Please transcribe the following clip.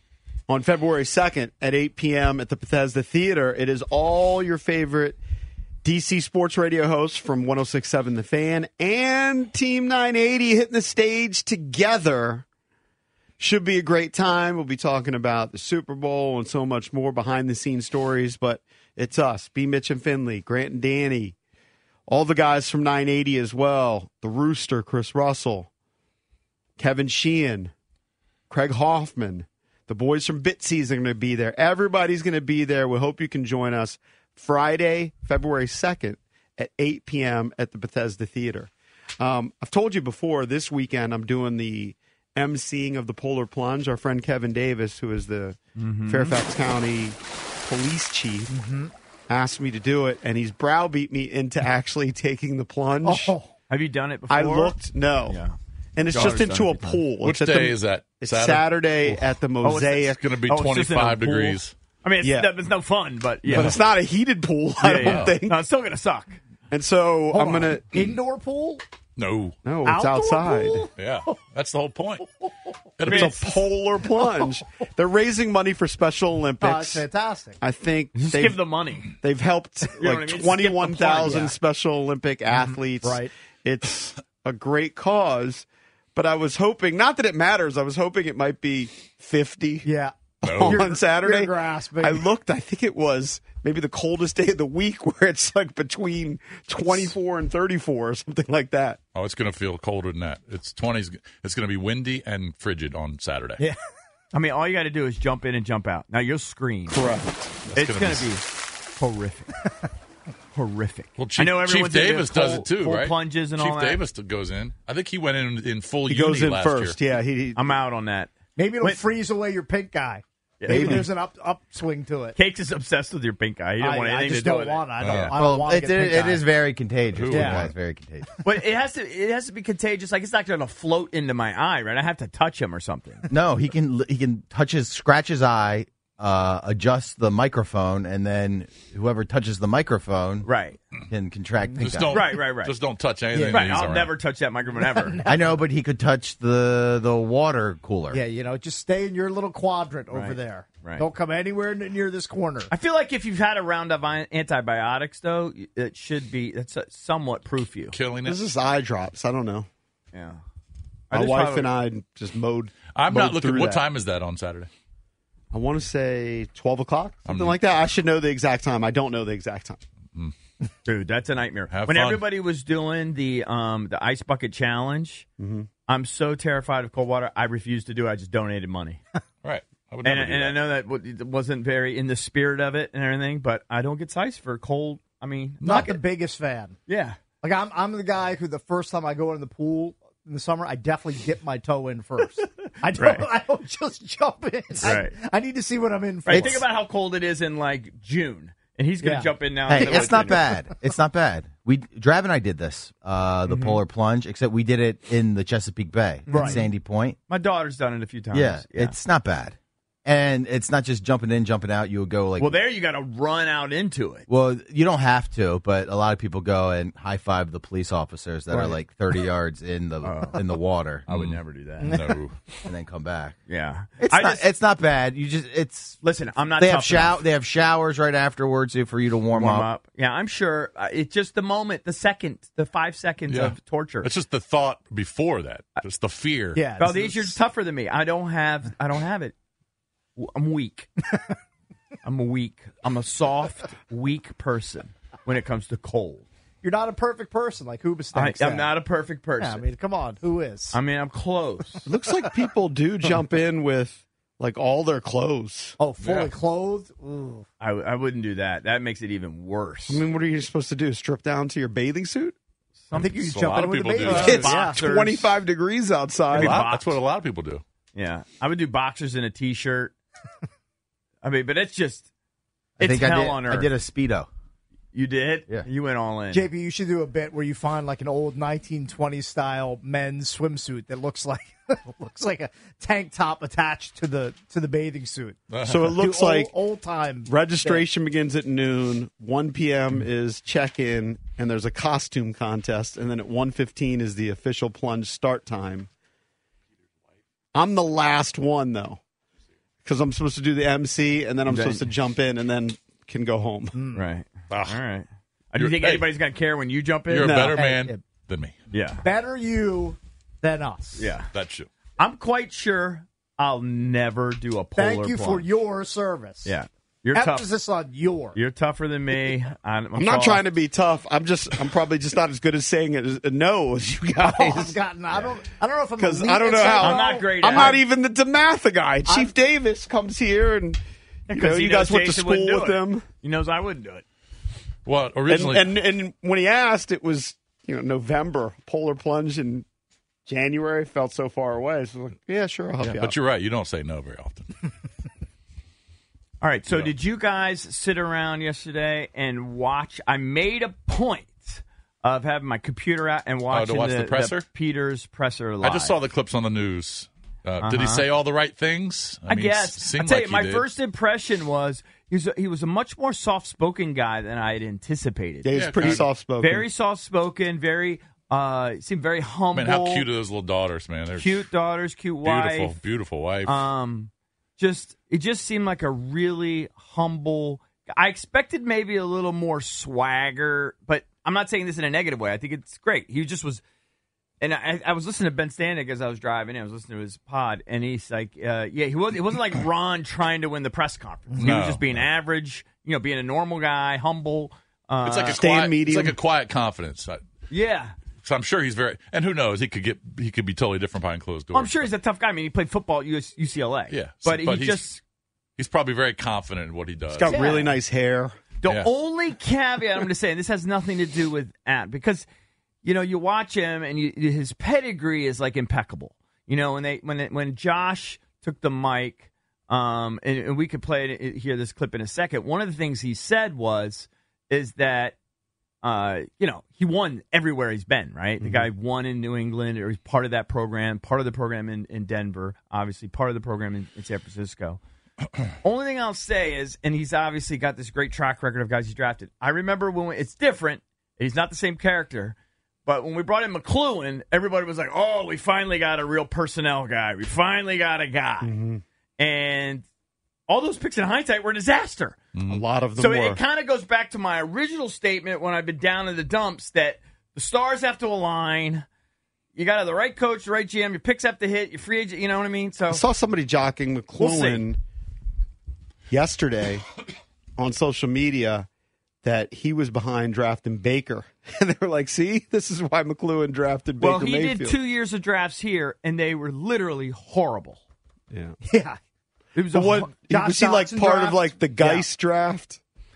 on February 2nd at 8 p.m. at the Bethesda Theater. It is all your favorite DC sports radio hosts from 1067 The Fan and Team 980 hitting the stage together. Should be a great time. We'll be talking about the Super Bowl and so much more behind the scenes stories, but it's us, B. Mitch and Finley, Grant and Danny, all the guys from 980 as well, the Rooster, Chris Russell, Kevin Sheehan, Craig Hoffman. The boys from Bitsees are going to be there. Everybody's going to be there. We hope you can join us Friday, February 2nd at 8 p.m. at the Bethesda Theater. Um, I've told you before, this weekend I'm doing the emceeing of the Polar Plunge. Our friend Kevin Davis, who is the Fairfax County police chief, asked me to do it, and he's browbeat me into actually taking the plunge. Oh, Have you done it before? I looked, no. And it's Daughter's just into done a it. pool. It's Which at the- day is that? It's Saturday? Saturday at the Oh. it's- Mosaic. It's going to be Oh, it's just in a 25 pool. degrees. I mean, it's, Yeah. it's no fun, but yeah. But it's not a heated pool, I Yeah, don't yeah. think. No, it's still gonna suck. And so hold I'm on. gonna indoor pool. No. no, it's Outdoor outside. pool? Yeah. That's the whole point. It'll be It's a polar plunge. They're raising money for Special Oh, that's Olympics. fantastic. I think Just they've, give the money. they've helped know what I like mean? Skip the plunge, 21,000 yeah. Special Olympic athletes. right. It's a great cause, but I was hoping not that it matters. I was hoping it might be 50. Yeah. on Saturday. you're grasping. I looked, I think it was maybe the coldest day of the week where it's like between 24 and 34 or something like that. Oh, it's going to feel colder than that. It's 20s. It's going to be windy and frigid on Saturday. Yeah. I mean, all you got to do is jump in and jump out. Now you'll scream. Correct. It's gonna gonna be- be horrific. horrific. Well, Chief, I know everyone's Chief gonna do Davis cold- does it too, cold right? Plunges and Chief all that. Davis goes in. I think he went in in full He uni goes in last first. year. Yeah, he, he- I'm out on that. Maybe it'll Wait. freeze away your pink eye. Maybe there's an up upswing to it. Cakes is obsessed with your pink eye. He didn't I, want I anything just to do don't with want. It. I don't. Yeah. I don't Well, want to it, get it, pink it eye. is very contagious. Yeah. Yeah, it's very contagious. it. But it has to. It has to be contagious. Like it's not going to float into my eye, right? I have to touch him or something. no, he can he can touch his scratch his eye, uh, adjust the microphone, and then whoever touches the microphone Right. can contract. Just pink don't, eye. Right, right, right. Just don't touch anything. that Right. he's I'll around. never touch that microphone ever. I know, but he could touch the the water cooler. Yeah, you know, just stay in your little quadrant over Right. there. Right. Don't come anywhere n- near this corner. I feel like if you've had a round of i- antibiotics, though, it should be that's uh, somewhat proof you. killing it. this is eye drops. I don't know. Yeah. My just wife probably- and I just mowed. I'm mowed not looking. through What that. time is that on Saturday? I want to say 12 o'clock, something Mm-hmm. like that. I should know the exact time. I don't know the exact time. Mm. Dude, that's a nightmare. Have when fun. everybody was doing the um the ice bucket challenge, Mm-hmm. I'm so terrified of cold water. I refused to do. it. I just donated money, Right. I would and never I, do and I that. know that wa- it wasn't very in the spirit of it and everything. But I don't get size for cold. I mean, Not the biggest fan. yeah. Like I'm, I'm the guy who the first time I go in the pool in the summer, I definitely dip my toe in first. I don't, Right. I don't just jump in. I- Right. I, need to see what I'm in for. Right. Think about how cold it is in like June, and he's gonna Yeah. jump in now. Hey, and then it's not like- bad. It's not bad. We Drav and I did this, uh, Mm-hmm. the polar plunge, except we did it in the Chesapeake Bay, Right. at Sandy Point. My daughter's done it a few times. Yeah, it's not bad, and it's not just jumping in, jumping out. You would go like, well, there you got to run out into it. Well, you don't have to, but a lot of people go and high five the police officers that are Right. like thirty yards in the in the water, Oh. I would never do that. No. and then come back. Yeah, It's I not, just- it's not bad. You just it's listen. I'm not. they have tough enough. shower they have showers right afterwards for you to warm, warm up. up. Yeah, I'm sure. Uh, it's just the moment, the second, the five seconds Yeah. of torture. It's just the thought before that. Just the fear. yeah. Well, this these are is- tougher than me. I don't have. I don't have it. W- I'm weak. I'm weak. I'm a soft, weak person when it comes to cold. you're not a perfect person like Hubas I, thinks. I'm not a perfect person. I mean, come on, who is? I mean, I'm close. It looks like people do jump in with like all their clothes. oh, fully Yeah. clothed. Ooh. I, I wouldn't do that. That makes it even worse. I mean, what are you supposed to do? Strip down to your bathing suit? I think you It's just a jump lot in of with the people baby. do that. Yeah. Box. Boxers. 25 degrees A outside. Maybe lot- box. that's what a lot of people do. Yeah, I would do boxers and a t-shirt. I mean, but it's just I it's think hell I did, on I earth. did a speedo. you did. Yeah. you went all in. JP, you should do a bit where you find like an old 1920s style men's swimsuit that looks like looks like a tank top attached to the to the bathing suit. So it looks Do Uh-huh. old- like old time registration begins at noon. 1 p.m. is check-in, and there's a costume contest, and then at 1:15 is the official plunge start time. I'm the last one though, because I'm supposed to do the MC, and then I'm supposed to jump in, and then can go home. Mm. Right. Ah. Ugh. All right. Do you You're- think hey. anybody's gonna care when you jump in? You're No. a better Hey, man yeah. than me. Yeah. Better you than us. Yeah. That's you. I'm quite sure I'll never do a polar. Thank you for plunge. your service. Yeah. You're tough. Emphasis on your. You're tougher than me. I'm, I'm not trying to be tough. I'm just I'm probably just not as good as saying it as, no as you Oh. I've guys. gotten. I don't. I don't know if I'm. Because elite I don't know at how I'm not great. I'm at not it. even the Dematha guy. Chief Davis comes here and you, know, he you knows guys went to Jason wouldn't school do with it. him. He knows I wouldn't do it. Well, and, originally, and and when he asked, it was you know November polar plunge in January felt so far away. So like, yeah, sure, I'll help you. but out. you're right. You don't say no very often. All right. So, did you guys sit around yesterday and watch? I made a point of having my computer out and watching Oh, watch the presser? Peter's presser. Uh-huh. Live. I just saw the clips on the news. Uh, Uh-huh. Did he say all the right things? I, mean, s- guess. I seemed tell like you, he my did. first impression was he was a, he was a much more soft spoken guy than I had anticipated. Yeah, he's Yeah, pretty kinda. soft spoken. Very soft spoken. Very uh, seemed very humble. Man, how cute are those little daughters, man? They're cute daughters, cute wife. beautiful, beautiful wife. Um, just it just seemed like a really humble. I expected maybe a little more swagger, but I'm not saying this in a negative way. I think it's great. He just was, and I, I was listening to Ben Standing as I was driving. I was listening to his pod, and he's like, uh, "Yeah, he was. It wasn't like Ron trying to win the press conference. He was No, just being no. average, you know, being a normal guy, humble. Uh, it's like a Stan quiet, medium. It's like a quiet confidence. I, yeah, so I'm sure he's very. And who knows? He could get. He could be totally different behind closed doors. I'm sure he's a tough guy. I mean, he played football at US, UCLA. Yeah, so- but, but he he's- just He's probably very confident in what he does. He's got really nice hair. The Yeah. only caveat I'm going to say, and this has nothing to do with at because you know you watch him and you, his pedigree is like impeccable. You know when they when it, when Josh took the mic, um, and, and we could play it, it, hear this clip in a second. One of the things he said was is that uh, you know, he won everywhere he's been, right? The guy won in New England, or he's part of that program, part of the program in, in Denver, obviously, part of the program in, in San Francisco. Only thing I'll say is, and he's obviously got this great track record of guys he's drafted. I remember when we, it's different, and he's not the same character, but when we brought in McLuhan, everybody was like, oh, we finally got a real personnel guy. We finally got a guy. And all those picks in hindsight were a disaster. A lot of them So it, were. it kind of goes back to my original statement when I've been down in the dumps that the stars have to align. You got to have the right coach, the right GM. Your picks have to hit. Your free agent. You know what I mean? So I saw somebody jocking McLuhan yesterday on social media that he was behind drafting Baker, and they were like, "See, this is why McLuhan drafted Baker well, he Mayfield." did two years of drafts here, and they were literally horrible. Yeah. It was The a one hor- was he like Johnson part of draft? like the Geist draft?